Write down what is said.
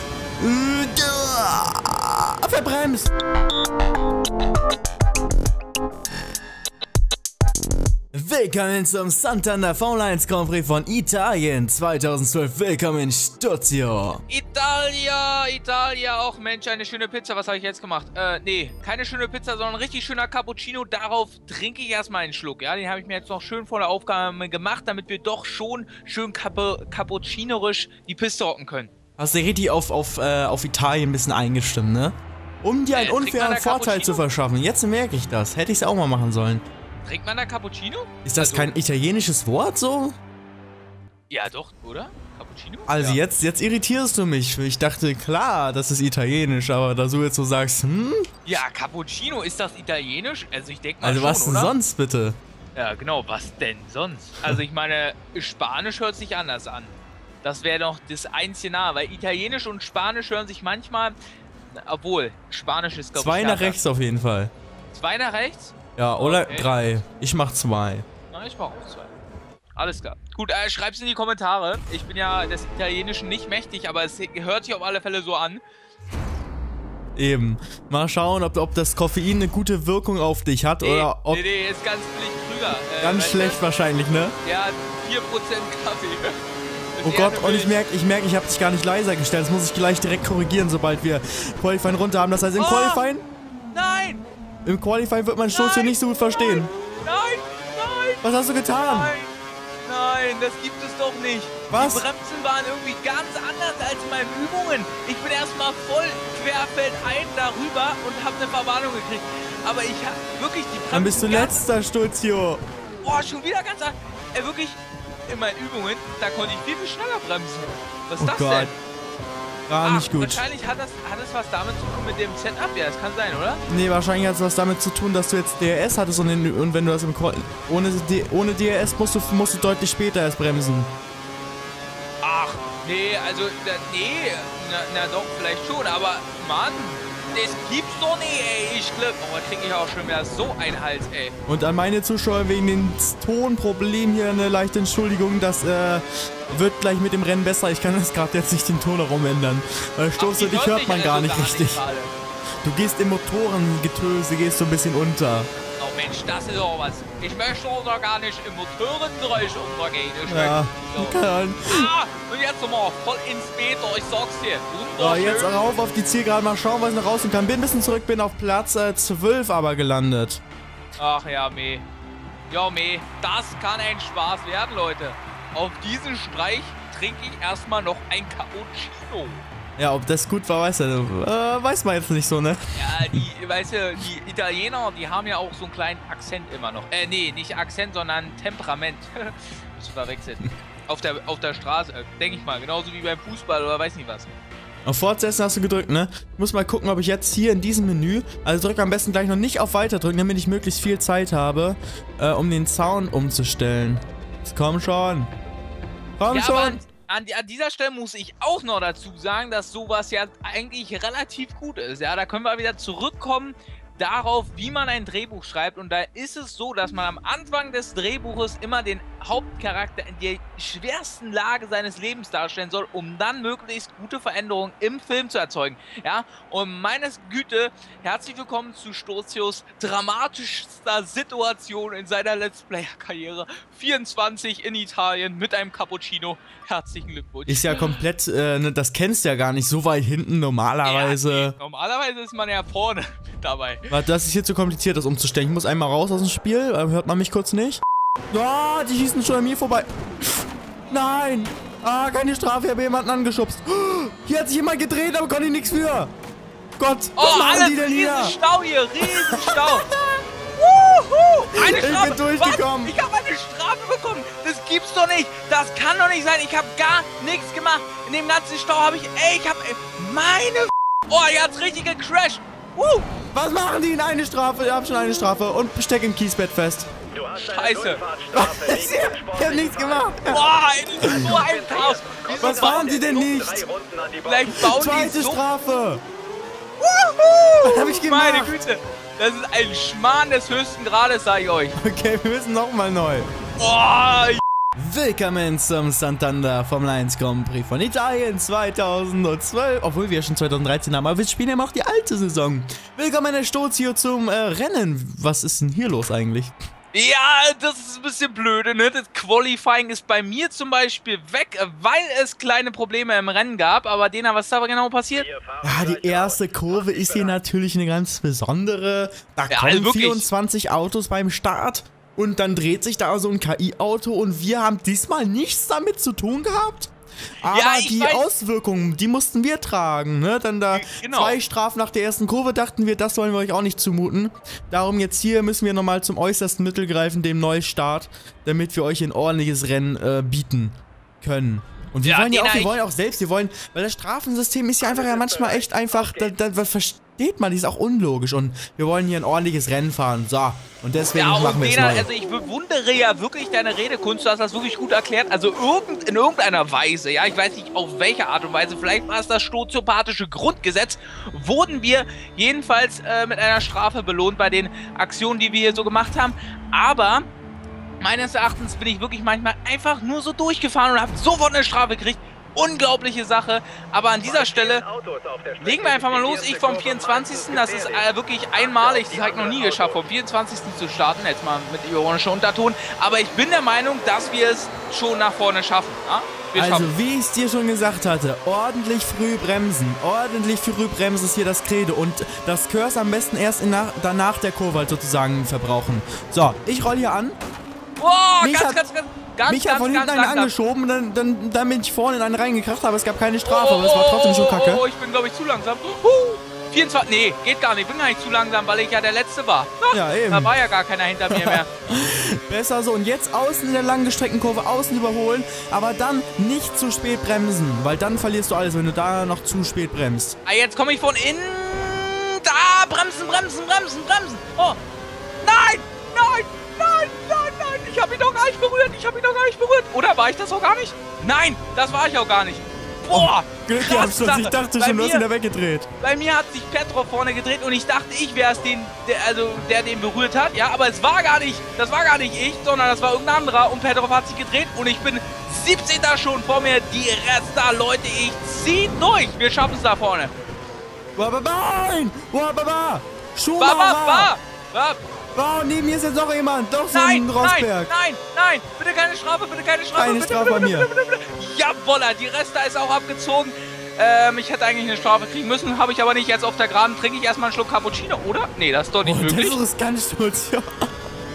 Äh, Verbremst. Willkommen zum Santander 1 Grand Prix von Italien 2012. Willkommen in Stuzio. Italia, Italia, auch Mensch, eine schöne Pizza. Was habe ich jetzt gemacht? Äh, nee, keine schöne Pizza, sondern ein richtig schöner Cappuccino. Darauf trinke ich erstmal einen Schluck, ja. Den habe ich mir jetzt noch schön vor der Aufgabe gemacht, damit wir doch schon schön Capu cappuccinorisch die Piste rocken können. Hast du richtig auf, auf, äh, auf Italien ein bisschen eingestimmt, ne? Um dir einen Äh, unfairen Vorteil zu verschaffen. Jetzt merke ich das. Hätte ich es auch mal machen sollen. Trinkt man da Cappuccino? Ist das Also- kein italienisches Wort so? Ja, doch, oder? Cappuccino? Also ja. jetzt, jetzt irritierst du mich. Ich dachte, klar, das ist italienisch, aber da du jetzt so sagst, hm? Ja, Cappuccino, ist das italienisch? Also ich denke mal Also schon, was denn oder? sonst bitte? Ja, genau, was denn sonst? Also ich meine, Spanisch hört sich anders an. Das wäre doch das einzige nahe, weil Italienisch und Spanisch hören sich manchmal, obwohl, Spanisch ist glaube ich Zwei nach rechts auf jeden Fall. Zwei nach rechts? Ja, oder Okay. drei. Ich mach zwei. Na, ich mach auch zwei. Alles klar. Gut, äh, schreib's in die Kommentare. Ich bin ja des Italienischen nicht mächtig, aber es hört sich auf alle Fälle so an. Eben. Mal schauen, ob, ob das Koffein eine gute Wirkung auf dich hat Nee, oder ob... nee, nee, ist ganz billig Krüger. Äh, Ganz schlecht wahrscheinlich, ne? Ja, 4% Kaffee. Oh Gott, und ich merke, ich merke, ich habe dich gar nicht leiser gestellt. Das muss ich gleich direkt korrigieren, sobald wir Qualifying runter haben. Das heißt, im Oh! Qualifying, Nein! Im Qualifying wird man Stoß hier Nein! nicht so gut verstehen. Nein! Nein! Was hast du getan? Nein! Nein, das gibt es doch nicht. Was? Die Bremsen waren irgendwie ganz anders als in meinen Übungen. Ich bin erstmal voll querfeldein darüber und habe eine Verwarnung gekriegt. Aber ich habe wirklich die Bremsen Dann bist du letzter, Stuzio. Oh, schon wieder ganz an. Äh, wirklich, in meinen Übungen, da konnte ich viel, viel schneller bremsen. Was ist Oh das Gott. denn? Gar Ah, nicht gut. Wahrscheinlich hat das, hat das was damit zu tun mit dem Setup. Ja, das kann sein, oder? Nee, wahrscheinlich hat es was damit zu tun, dass du jetzt DRS hattest und, in, und wenn du das im Qual ohne, ohne DRS musst du, musst du deutlich später erst bremsen. Ach, nee, also, nee, na, na doch, vielleicht schon, aber Mann, das gibt's doch nicht, ey. Ich glaube, oh, da krieg ich auch schon wieder so einen Hals, ey. Und an meine Zuschauer wegen dem Tonproblem hier eine leichte Entschuldigung. Das äh, wird gleich mit dem Rennen besser. Ich kann das gerade jetzt nicht den Ton herum ändern. Weil Stoß Ach, die und dich hört man gar nicht richtig. gerade. Du gehst im Motorengetöse, gehst so ein bisschen unter. Oh Mensch, das ist doch was. Ich möchte doch gar nicht im Motorengeräusch untergehen. Ich Ja, möchte, so. kann. Ah, und jetzt nochmal voll ins Meter, ich sag's dir. So, jetzt rauf auf die Zielgerade, mal schauen, was ich noch rausholen kann. Bin ein bisschen zurück, bin auf Platz äh, 12 aber gelandet. Ach ja, meh. Ja, meh. Das kann ein Spaß werden, Leute. Auf diesen Streich trinke ich erstmal noch ein Cappuccino. Ja, ob das gut war, weiß, er, äh, weiß man jetzt nicht so, ne? Ja, die, weißt du, die Italiener, die haben ja auch so einen kleinen Akzent immer noch. Äh, nee, nicht Akzent, sondern Temperament. Bist du verwechselt. Auf der, auf der Straße, äh, denke ich mal. Genauso wie beim Fußball oder weiß nicht was. Auf Fortsetzen hast du gedrückt, ne? Ich muss mal gucken, ob ich jetzt hier in diesem Menü, also drück am besten gleich noch nicht auf Weiter drücken, damit ich möglichst viel Zeit habe, äh, um den Sound umzustellen. Komm schon. Komm Ja, schon. An, an, dieser Stelle muss ich auch noch dazu sagen, dass sowas ja eigentlich relativ gut ist. Ja, da können wir wieder zurückkommen darauf, wie man ein Drehbuch schreibt. Und da ist es so, dass man am Anfang des Drehbuches immer den Hauptcharakter in der schwersten Lage seines Lebens darstellen soll, um dann möglichst gute Veränderungen im Film zu erzeugen. Ja, und meines Güte, herzlich willkommen zu Stozios dramatischster Situation in seiner Let's Player-Karriere. 24 in Italien mit einem Cappuccino. Herzlichen Glückwunsch. Ist ja komplett, äh, ne, das kennst du ja gar nicht so weit hinten normalerweise. Ja, nee, normalerweise ist man ja vorne dabei. Warte, das ist hier zu kompliziert, das umzustellen. Ich muss einmal raus aus dem Spiel. äh, Hört man mich kurz nicht? Ah, die schießen schon an mir vorbei. Nein! Ah, keine Strafe, ich habe jemanden angeschubst. Hier hat sich jemand gedreht, aber konnte ich nichts für. Gott, was Oh, machen alles die denn hier? Riesenstau hier, Riesenstau. Eine Ich Strafe. bin durchgekommen. Was? Ich habe eine Strafe bekommen. Das gibt's doch nicht. Das kann doch nicht sein. Ich habe gar nichts gemacht. In dem ganzen Stau habe ich, ey, ich habe, meine Oh, ihr hat's richtig gecrashed. Wuh! Was machen die in eine Strafe? Ich hab schon eine Strafe und steck im Kiesbett fest. Du hast Scheiße. eine des Ich hab nichts gemacht. Boah, ist so ein Chaos. Was machen die denn nicht? Vielleicht bauen die Zweite so Strafe. Wuhu! Was hab ich gemacht? Meine Güte. Das ist ein Schmarrn des höchsten Grades, sag ich euch. Okay, wir müssen nochmal neu. Boah, Willkommen zum Santander vom Lions Grand Prix von Italien 2012. Obwohl wir schon 2013 haben, aber wir spielen ja auch die alte Saison. Willkommen, Herr Sturz, hier zum äh, Rennen. Was ist denn hier los eigentlich? Ja, das ist ein bisschen blöde, ne? Das Qualifying ist bei mir zum Beispiel weg, weil es kleine Probleme im Rennen gab. Aber Dena, was ist da genau passiert? Ja, die erste Kurve ist hier natürlich eine ganz besondere. Da Ja, kommen also wirklich. 24 Autos beim Start und dann dreht sich da so ein KI-Auto und wir haben diesmal nichts damit zu tun gehabt. Aber Ja, die weiß. Auswirkungen, die mussten wir tragen, ne? Dann da Genau. zwei Strafen nach der ersten Kurve dachten wir, das wollen wir euch auch nicht zumuten. Darum jetzt hier müssen wir nochmal zum äußersten Mittel greifen, dem Neustart, damit wir euch ein ordentliches Rennen äh, bieten können. Und wir Ja, wollen ja auch, wir wollen auch selbst, wir wollen, weil das Strafensystem ist ja einfach ja manchmal echt einfach, da, da was versteht man, die ist auch unlogisch und wir wollen hier ein ordentliches Rennen fahren. So, und deswegen Ja, und machen wir es also ich bewundere ja wirklich deine Redekunst, du hast das wirklich gut erklärt. Also irgend, in irgendeiner Weise, ja, ich weiß nicht auf welche Art und Weise, vielleicht war es das stoziopathische Grundgesetz, wurden wir jedenfalls äh, mit einer Strafe belohnt bei den Aktionen, die wir hier so gemacht haben. Aber meines Erachtens bin ich wirklich manchmal einfach nur so durchgefahren und habe sofort eine Strafe gekriegt. Unglaubliche Sache. Aber an dieser Stelle Legen wir einfach mal los. Ich vom 24. Das ist äh, wirklich einmalig. Das habe ich noch nie geschafft, vom 24. zu starten. Jetzt mal mit ironischer Unterton. Aber ich bin der Meinung, dass wir es schon nach vorne schaffen. Ja? Also, wie ich es dir schon gesagt hatte, ordentlich früh bremsen. Ordentlich früh bremsen ist hier das Credo. Und das Curse am besten erst nach, danach der Kurve sozusagen verbrauchen. So, ich roll hier an. Boah, mich ganz, hat- ganz, ganz, ganz, mich hat ganz, von hinten ganz einen angeschoben, dann, dann, dann bin ich vorne in einen reingekracht, aber es gab keine Strafe, aber es war trotzdem schon kacke. Oh, ich bin, glaube ich, zu langsam. Uh, 24, nee, geht gar nicht. Ich bin gar nicht zu langsam, weil ich ja der Letzte war. Ja, eben. Da war ja gar keiner hinter mir mehr. Besser so. Und jetzt außen in der langgestreckten Kurve, außen überholen, aber dann nicht zu spät bremsen, weil dann verlierst du alles, wenn du da noch zu spät bremst. Ah, jetzt komme ich von innen. Da, bremsen, bremsen, bremsen, bremsen. Oh, nein, nein. Ich habe ihn doch gar nicht berührt. Ich habe ihn doch gar nicht berührt. Oder war ich das auch gar nicht? Nein, das war ich auch gar nicht. Boah, Glück krasse gehabt, Schutz. Ich dachte Bei schon, du hast ihn da weggedreht. Bei mir hat sich Petrov vorne gedreht und ich dachte, ich wäre es, den, der, also, der den berührt hat. Ja, aber es war gar nicht, das war gar nicht ich, sondern das war irgendein anderer. Und Petrov hat sich gedreht und ich bin 17. schon vor mir. Die Rest da, Leute, ich zieh durch. Wir schaffen es da vorne. Wababa! Ba, ba, Schumacher! ba, ba. Oh, neben mir ist jetzt noch jemand. Doch so Nein, ein nein, Rosberg. nein, nein. Bitte keine Strafe, bitte keine Strafe. Keine bitte, Strafe bitte, bei bitte, mir. Bitte, bitte, bitte. Jawolla, die Reste ist auch abgezogen. Ähm, ich hätte eigentlich eine Strafe kriegen müssen, habe ich aber nicht. Jetzt auf der Geraden trinke ich erstmal einen Schluck Cappuccino, oder? Nee, das ist doch nicht Oh, möglich. das ist ganz stolz, ja.